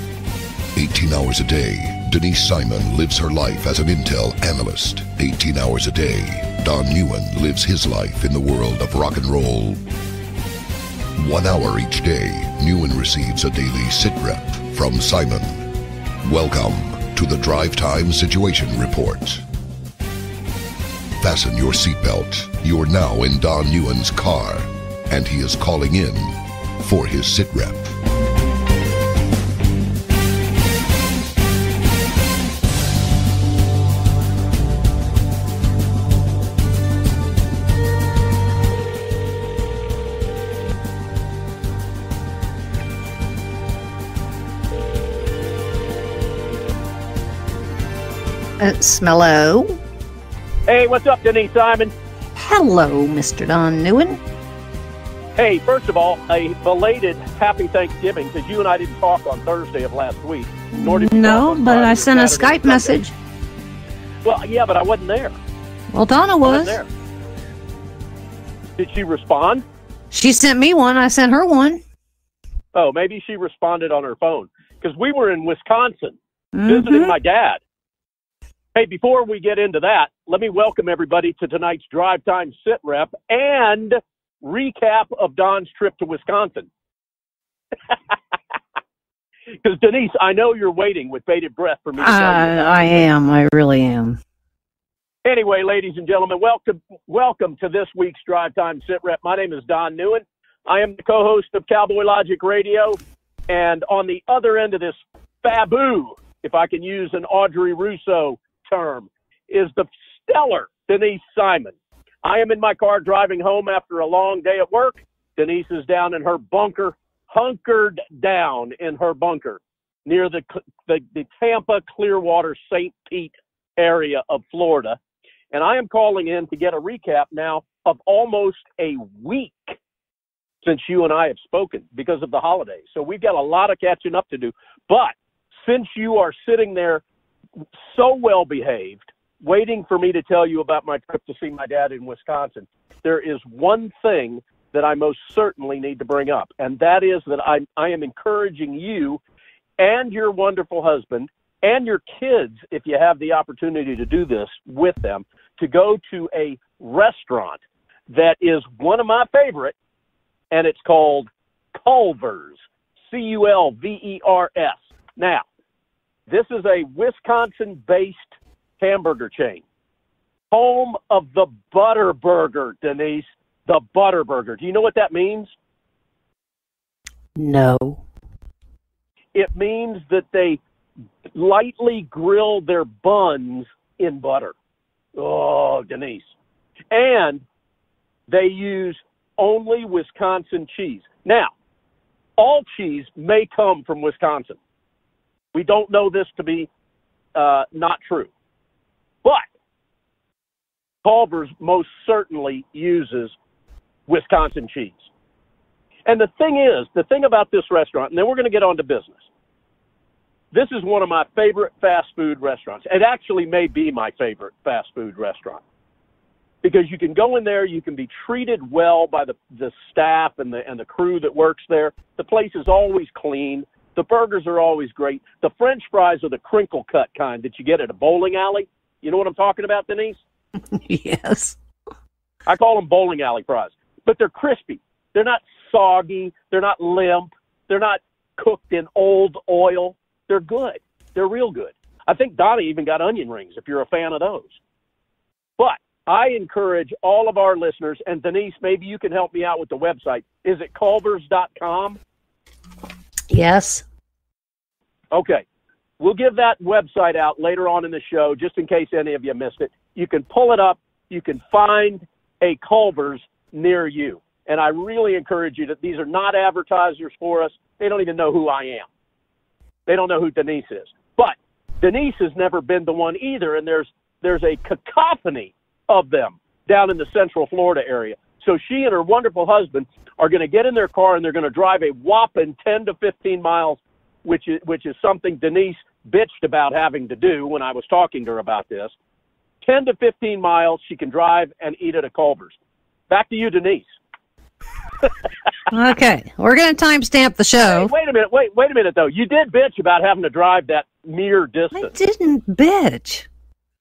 18 hours a day, Denise Simon lives her life as an intel analyst. 18 hours a day, Don Neuen lives his life in the world of rock and roll. One hour each day, Neuen receives a daily sit rep from Simon. Welcome to the Drive Time Situation Report. Fasten your seatbelt. You're now in Don Neuen's car, and he is calling in for his sit Uh, Smello. Hey, what's up, Denise Simon? Hello, Mr. Don Neuen. Hey, first of all, a belated happy Thanksgiving because you and I didn't talk on Thursday of last week. Nor did No, but I sent a Saturday or Skype message. Well, yeah, but I wasn't there. Well, Donna was. wasn't there. Did she respond? She sent me one. I sent her one. Oh, maybe she responded on her phone because we were in Wisconsin visiting Mhm. my dad. Hey, before we get into that, let me welcome everybody to tonight's Drive Time Sit Rep and recap of Don's trip to Wisconsin. Because Denise, I know you're waiting with bated breath for me to tell. I, uh, I am. I really am. Anyway, ladies and gentlemen, welcome welcome to this week's Drive Time Sit Rep. My name is Don Neuen. I am the co-host of Cowboy Logic Radio, and on the other end of this faboo, if I can use an Audrey Russo term, is the stellar Denise Simon. I am in my car driving home after a long day at work. Denise is down in her bunker, hunkered down in her bunker near the the, the Tampa Clearwater St. Pete area of Florida. And I am calling in to get a recap now of almost a week since you and I have spoken because of the holidays. So we've got a lot of catching up to do. But since you are sitting there so well behaved, waiting for me to tell you about my trip to see my dad in Wisconsin, there is one thing that I most certainly need to bring up, and that is that I, I am encouraging you and your wonderful husband and your kids, if you have the opportunity to do this with them, to go to a restaurant that is one of my favorite, and it's called Culver's, C U L V E R S. Now, this is a Wisconsin based hamburger chain, home of the Butter Burger, Denise. The Butter Burger. Do you know what that means? No. It means that they lightly grill their buns in butter. Oh, Denise. And they use only Wisconsin cheese. Now, all cheese may come from Wisconsin. We don't know this to be uh, not true. But Culver's most certainly uses Wisconsin cheese. And the thing is, the thing about this restaurant, and then we're going to get on to business. This is one of my favorite fast food restaurants. It actually may be my favorite fast food restaurant because you can go in there, you can be treated well by the the staff and the and the crew that works there. The place is always clean. The burgers are always great. The French fries are the crinkle cut kind that you get at a bowling alley. You know what I'm talking about, Denise? yes. I call them bowling alley fries, but they're crispy. They're not soggy. They're not limp. They're not cooked in old oil. They're good. They're real good. I think Donnie even got onion rings if you're a fan of those. But I encourage all of our listeners, and Denise, maybe you can help me out with the website. Is it culvers.com? Yes. Okay. We'll give that website out later on in the show just in case any of you missed it. You can pull it up. You can find a Culver's near you. And I really encourage you that these are not advertisers for us. They don't even know who I am. They don't know who Denise is. But Denise has never been the one either, and there's there's a cacophony of them down in the Central Florida area. So she and her wonderful husband are going to get in their car and they're going to drive a whopping 10 to 15 miles, which is which is something Denise bitched about having to do when I was talking to her about this. 10 to 15 miles she can drive and eat at a Culver's. Back to you, Denise. Okay, we're going to timestamp the Hey, show. wait a minute. Wait, wait a minute though. You did bitch about having to drive that mere distance. I didn't bitch.